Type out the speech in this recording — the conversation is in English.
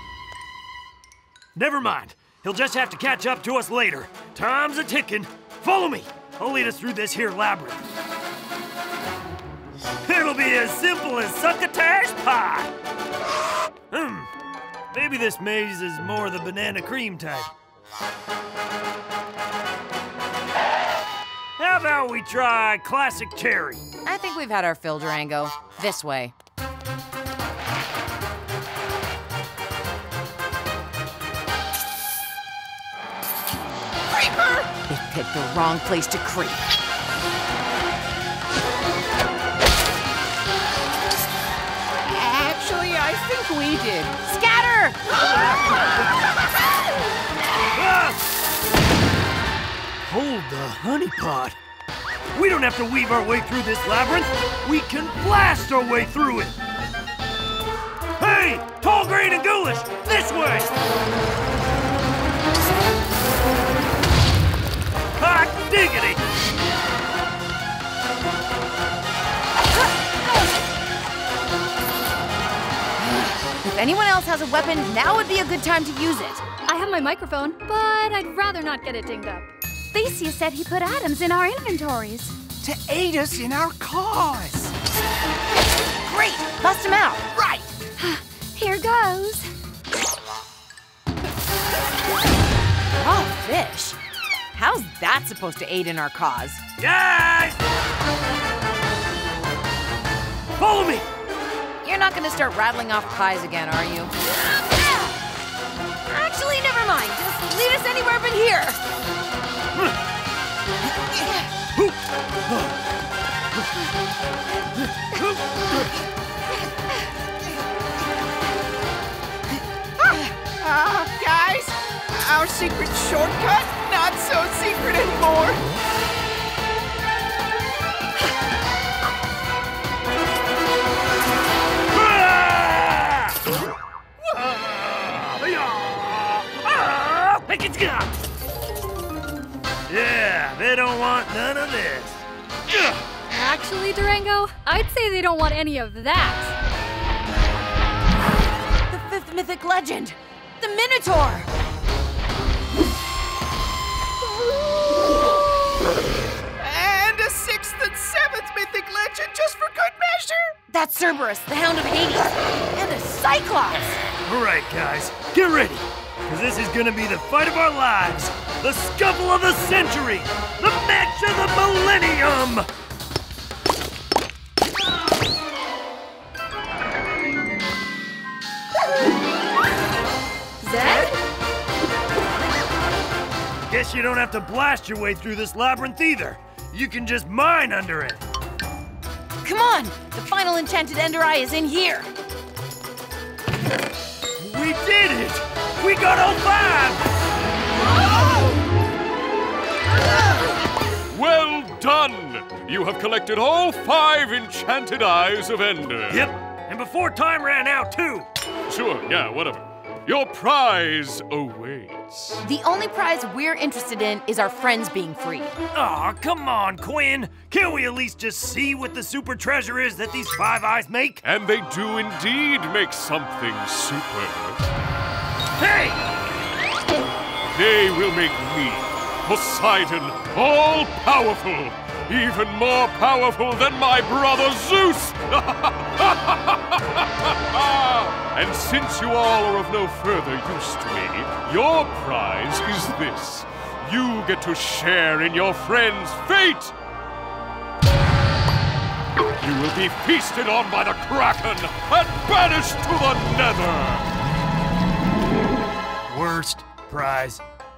Never mind. He'll just have to catch up to us later. Time's a ticking. Follow me. I'll lead us through this here labyrinth. It'll be as simple as succotash pie. Hmm. Maybe this maze is more the banana cream type. How about we try classic cherry? I think we've had our fill, Durango. This way. Creeper! They picked the wrong place to creep. Actually, I think we did. Scatter! Hold the honeypot. We don't have to weave our way through this labyrinth. We can blast our way through it. Hey, tall, green, and ghoulish, this way! Anyone else has a weapon, now would be a good time to use it. I have my microphone, but I'd rather not get it dinged up. Theseus said he put atoms in our inventories. To aid us in our cause. Great! Bust him out! Right! Here goes. Raw fish? How's that supposed to aid in our cause? Guys! Follow me! You're not gonna start rattling off pies again, are you? Actually, never mind. Just lead us anywhere but here. Uh, guys, our secret shortcut, not so secret anymore. Yeah, they don't want none of this. Ugh! Actually, Durango, I'd say they don't want any of that. The fifth mythic legend, the Minotaur. And a sixth and seventh mythic legend just for good measure. That's Cerberus, the Hound of Hades, and a Cyclops. All right, guys, get ready. Because this is gonna be the fight of our lives, the scuffle of the century, the match of the millennium! Zed? Guess you don't have to blast your way through this labyrinth either. You can just mine under it. Come on, the final enchanted Ender Eye is in here. We did it! We got all five! You have collected all five enchanted eyes of Ender. Yep, and before time ran out, too. Sure, yeah, whatever. Your prize awaits. The only prize we're interested in is our friends being free. Aw, come on, Quinn. Can't we at least just see what the super treasure is that these five eyes make? And they do indeed make something super. Hey! They will make me, Poseidon, all powerful, even more powerful than my brother Zeus! and since you all are of no further use to me, your prize is this. You get to share in your friend's fate! You will be feasted on by the Kraken and banished to the Nether! Worst prize